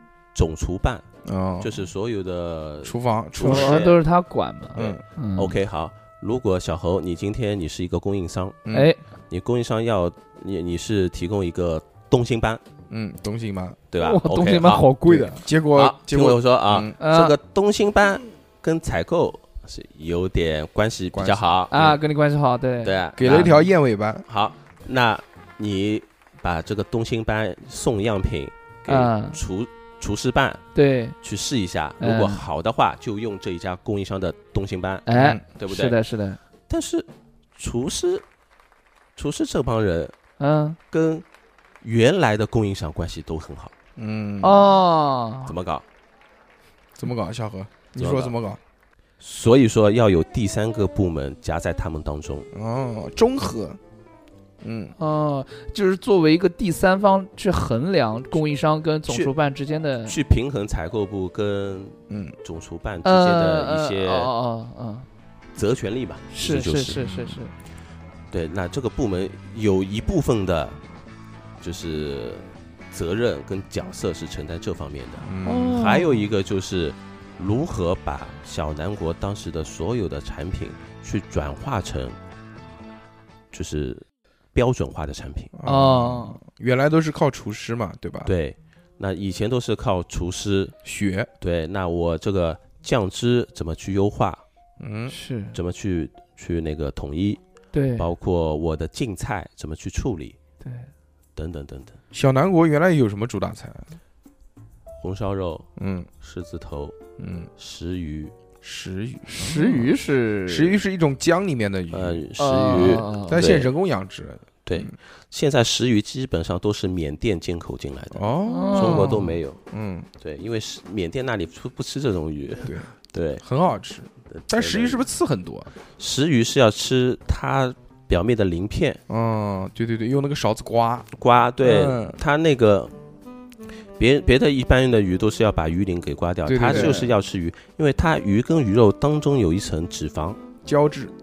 总厨办，哦，就是所有的。厨房，不厨是师，都是他管嘛。嗯嗯 OK，好，如果小侯，你今天你是一个供应商，嗯哎，你供应商要你你是提供一个东星班，嗯，东西嘛，对吧哇，东？OK，西蛮好，好贵的。结好果，结听我果说啊，嗯啊这个东星班跟采购是有点关系比较好啊，，跟你关系好，对嗯对，啊，给了一那条燕尾巴，好，那你把这个东星班送样品给啊厨、厨师办对，去试一下，如嗯果好的话，就用这一家供应商的东星班，哎，嗯对不对？是的，是的，但是厨师，厨师这帮人嗯，跟原来的供应商关系都很好，嗯，，哦，怎么搞？怎么搞？小何，你说怎么搞？所以说要有第三个部门夹在他们当中，哦，中和，嗯，哦，就是作为一个第三方去衡量供应商跟总筹办之间的去平衡采购部跟嗯总厨办之间的呃一些呃哦哦哦，责权利吧，嗯其是实就是是是是，对，那这个部门有一部分的，就是责任跟角色是承担这方面的，嗯哦，还有一个就是如何把小南国当时的所有的产品去转化成，就是标准化的产品。哦，原来都是靠厨师嘛，对啊吧？，对，那以前都是靠厨师，学，对，那我这个酱汁怎么去优化，嗯是怎么去去那个统一，对包括我的竞菜怎么去处理，对，嗯等等等等，小南国原来有什么主打菜？红烧肉。嗯狮子头、嗯，石鱼，石鱼，石鱼是石鱼是一种江里面的鱼，呃，石鱼，哦但现在对人工养殖。对，现在石鱼基本上都是缅甸进口进来的，哦，中国都没有。嗯，对，因为是缅甸那里不不吃这种鱼。对对，很好吃。但石鱼是不不是刺很多？石鱼是要吃它表面的鳞片嗯，对对对，用那个勺子刮。刮，对、嗯它那个。别别的一般的鱼都是要把鱼鳞给刮掉，对对它对就是要吃鱼，因为它鱼跟鱼肉当中有一层脂肪胶质，